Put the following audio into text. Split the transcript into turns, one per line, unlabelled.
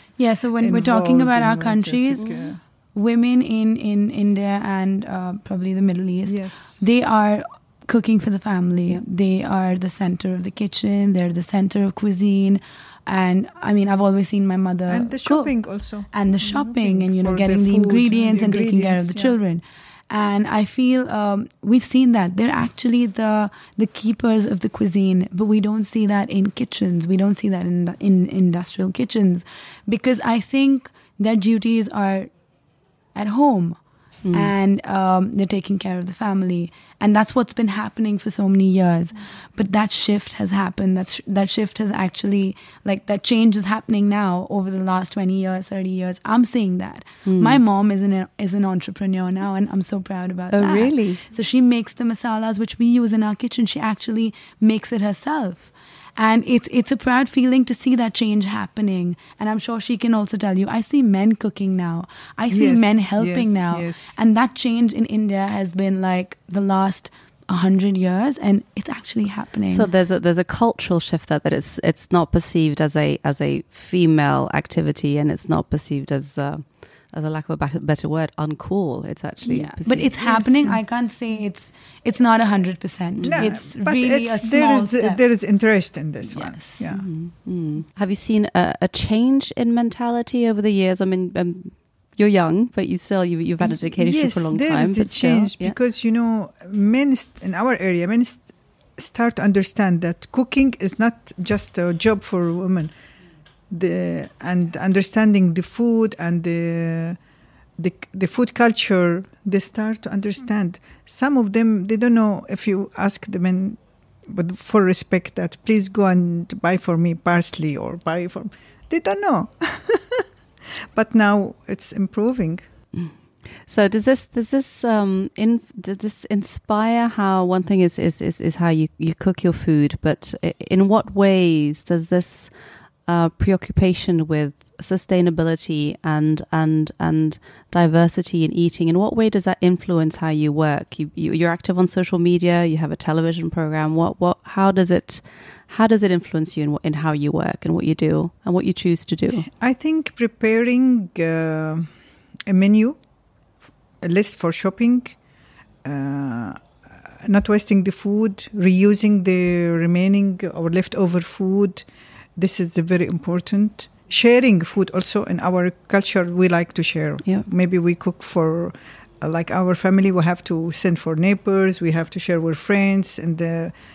Yeah, so when we're talking about our countries,
it- uh,
women in, in India and uh, probably the Middle East,
yes.
they are cooking for the family.
Yeah.
They are the center of the kitchen. They're the center of cuisine. And I mean, I've always seen my mother
and the
cook.
shopping also.
and the
Mhm.
shopping and you know
the
getting the, ingredients
the
and taking care of the
yeah.
children and i feel um, we've seen that they're actually the the keepers of the cuisine but we don't see that in kitchens we don't see that in in industrial kitchens because i think their duties are at home.
Mm.
and um, they're taking care of the family. And that's what's been happening for so many years. But that shift has happened. That's that shift has actually like that change is happening now over the last 20 years 30 years. I'm seeing that.
Mm.
my mom is an is an entrepreneur now and i'm so proud about
Oh,
that.
Oh, really?
so she makes the masalas which we use in our kitchen. She actually makes it herself and it's it's a proud feeling to see that change happening and i'm sure she can also tell you i see men cooking now i see
Yes,
men helping
yes,
now
yes.
and that change in India has been like the last a hundred years, and it's actually happening.
So there's a there's a cultural shift there that it's it's not perceived as a as a female activity and it's not perceived as uh, as a lack of a better word uncool. It's actually
yeah,
perceived.
but it's happening. I can't say it's it's not a hundred percent. It's really
it's-
a
there
small
is
step.
there is interest in this one. Yeah.
Mm, mm. Have you seen a, a change in mentality over the years? I mean, um, you're young, but you still you, you've had education
yes,
for a long
there
time.
is a
but still,
change
yeah.
because you know men st- in our area men st- start to understand that cooking is not just a job for women. The and understanding the food and the the the food culture they start to understand. Some of them they don't know if you ask them but for respect that please go and buy for me parsley or buy for they don't know. but now it's improving.
So does this does this um in does this inspire how one thing is is is, is how you, you cook your food, but in what ways does this uh, preoccupation with sustainability and and and diversity in eating. In what way does that influence how you work? You, you you're active on social media you have a television program. What what how does it how does it influence you in, in how you work and what you do and what you choose to do?
I think preparing uh, a menu, a list for shopping, uh, not wasting the food, reusing the remaining or leftover food. This is very important. Sharing food also in our culture, we like to share.
Yeah.
Maybe we cook for uh, like our family we have to send for neighbors we have to share with friends and uh,